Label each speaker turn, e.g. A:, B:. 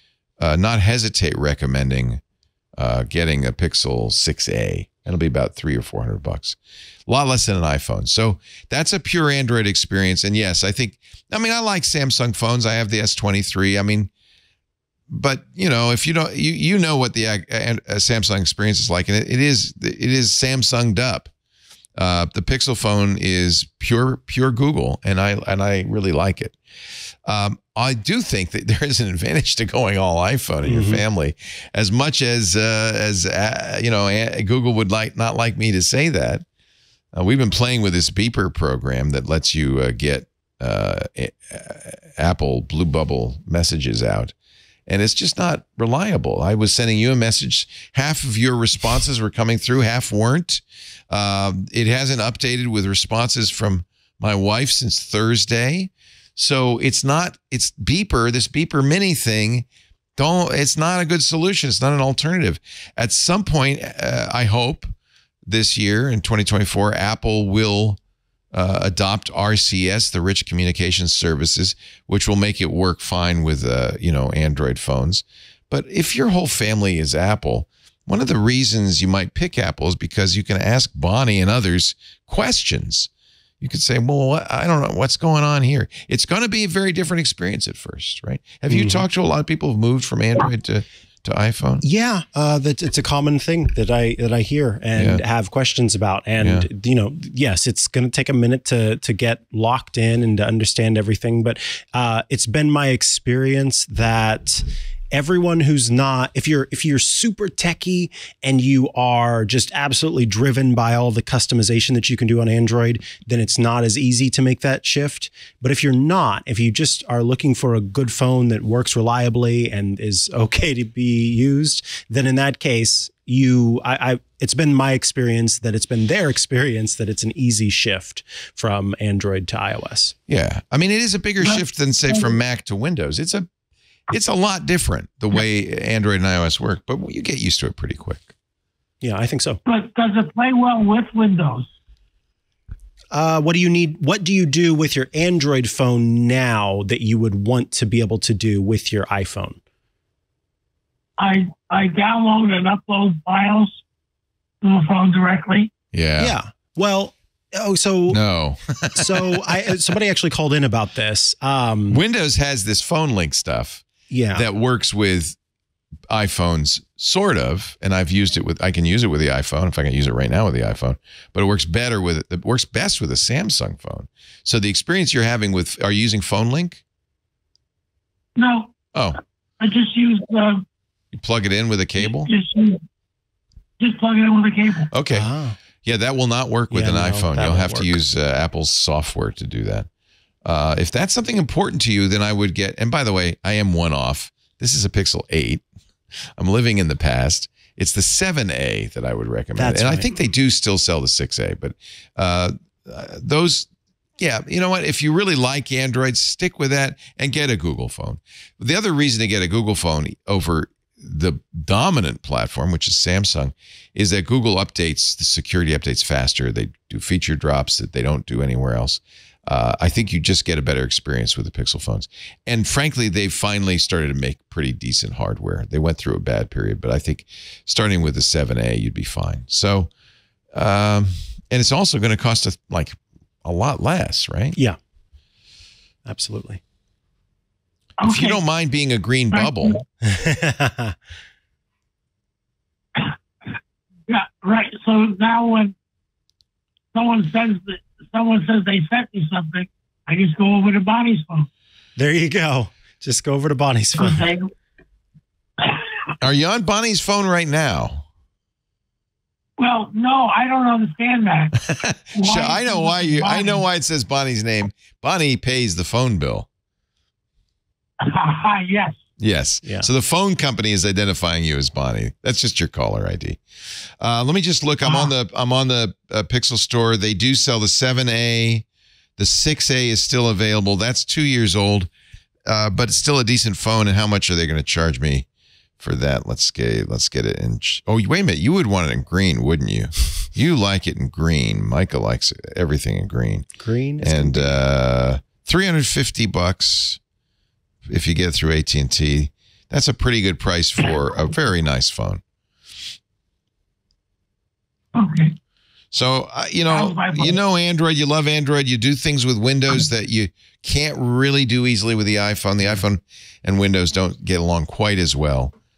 A: uh, not hesitate recommending uh, getting a Pixel 6A. It'll be about three or four hundred bucks, a lot less than an iPhone. So that's a pure Android experience. And yes, I think. I mean, I like Samsung phones. I have the S23. I mean, but you know, if you don't, you you know what the uh, uh, Samsung experience is like, and it, it is it is Samsunged up. Uh, the Pixel phone is pure pure Google, and I and I really like it. Um, I do think that there is an advantage to going all iPhone in your
B: Mhm.
A: family, as much as uh, as uh, you know uh, Google would like not like me to say that. Uh, we've been playing with this beeper program that lets you uh, get uh, a- Apple Blue Bubble messages out, and it's just not reliable. I was sending you a message, half of your responses were coming through, half weren't. Um, it hasn't updated with responses from my wife since Thursday. So it's not, it's beeper, this beeper mini thing. Don't, it's not a good solution. It's not an alternative. At some point, uh, I hope this year in 2024, Apple will uh, adopt RCS, the Rich Communications Services, which will make it work fine with, uh, you know, Android phones. But if your whole family is Apple, one of the reasons you might pick Apple is because you can ask Bonnie and others questions. You could say, well, what, I don't know what's going on here. It's going to be a very different experience at first, right? Have you
B: Mhm.
A: talked to a lot of people who've moved from Android to, to iPhone?
B: Yeah, uh, that it's a common thing that I that I hear and
A: Yeah.
B: have questions about. And you know, yes, it's going to take a minute to to get locked in and to understand everything. But uh, it's been my experience that everyone who's not if you're if you're super techie and you are just absolutely driven by all the customization that you can do on android then it's not as easy to make that shift but if you're not if you just are looking for a good phone that works reliably and is okay to be used then in that case you I, I it's been my experience that it's been their experience that it's an easy shift from android to ios
A: Yeah. I mean, it is a bigger shift than say from Mac to Windows. It's a it's a lot different the way Android and iOS work, but you get used to it pretty quick.
B: yeah i think so
C: But does it play well with Windows?
B: Uh, what do you need? What do you do with your Android phone now that you would want to be able to do with your iPhone?
C: I I download and upload files to the phone directly.
A: Yeah.
B: Yeah. Well, oh, so
A: No.
B: so I somebody actually called in about this. Um,
A: Windows has this phone link stuff
B: yeah.
A: that works with iPhones, sort of, and I've used it with. I can use it with the iPhone if I can use it right now with the iPhone, but it works better with it works best with a Samsung phone. So the experience you're having with are you using Phone Link?
C: No,
A: Oh,
C: I just use uh,
A: you plug it in with a cable.
C: just just plug it in with a cable.
A: Okay.
B: Ah.
A: Yeah, that will not work with
B: Yeah,
A: an
B: no,
A: iPhone. You'll
B: won't
A: have to use uh, Apple's software to do that. Uh, if that's something important to you, then I would get. And by the way, I am one off. This is a Pixel 8. I'm living in the past. It's the 7A that I would recommend.
B: That's
A: and I think they do still sell the 6A, but uh, those, yeah, you know what? If you really like Android, stick with that and get a Google phone. The other reason to get a Google phone over the dominant platform, which is Samsung, is that Google updates the security updates faster. They do feature drops that they don't do anywhere else. Uh, I think you just get a better experience with the Pixel phones. And frankly, they've finally started to make pretty decent hardware. They went through a bad period, but I think starting with the 7A, you'd be fine. So, um, and it's also going to cost us like a lot less, right?
B: Yeah. Absolutely.
A: If you don't mind being a green bubble,
C: Yeah, right. So now when someone says that someone says they sent me something, I just go over to Bonnie's phone.
B: There you go. Just go over to Bonnie's phone.
C: Okay.
A: are you on Bonnie's phone right now?
C: Well, no, I don't understand that.
A: Sure, I know why you. I know why it says Bonnie's name. Bonnie pays the phone bill.
C: yes.
A: Yes.
B: Yeah.
A: So the phone company is identifying you as Bonnie. That's just your caller ID. Uh, let me just look. I'm on the I'm on the uh, Pixel store. They do sell the 7A. The 6A is still available. That's two years old, uh, but it's still a decent phone. And how much are they going to charge me for that? Let's get let's get it in. Oh, wait a minute. You would want it in green, wouldn't you? You like it in green. Mikah likes everything in green.
B: Green is
A: and uh, 350 bucks if you get it through AT&T. That's a pretty good price for a very nice phone.
C: Okay.
A: So uh, you know, you know Android. You love Android. You do things with Windows that you can't really do easily with the iPhone. The iPhone and Windows don't get along quite as well.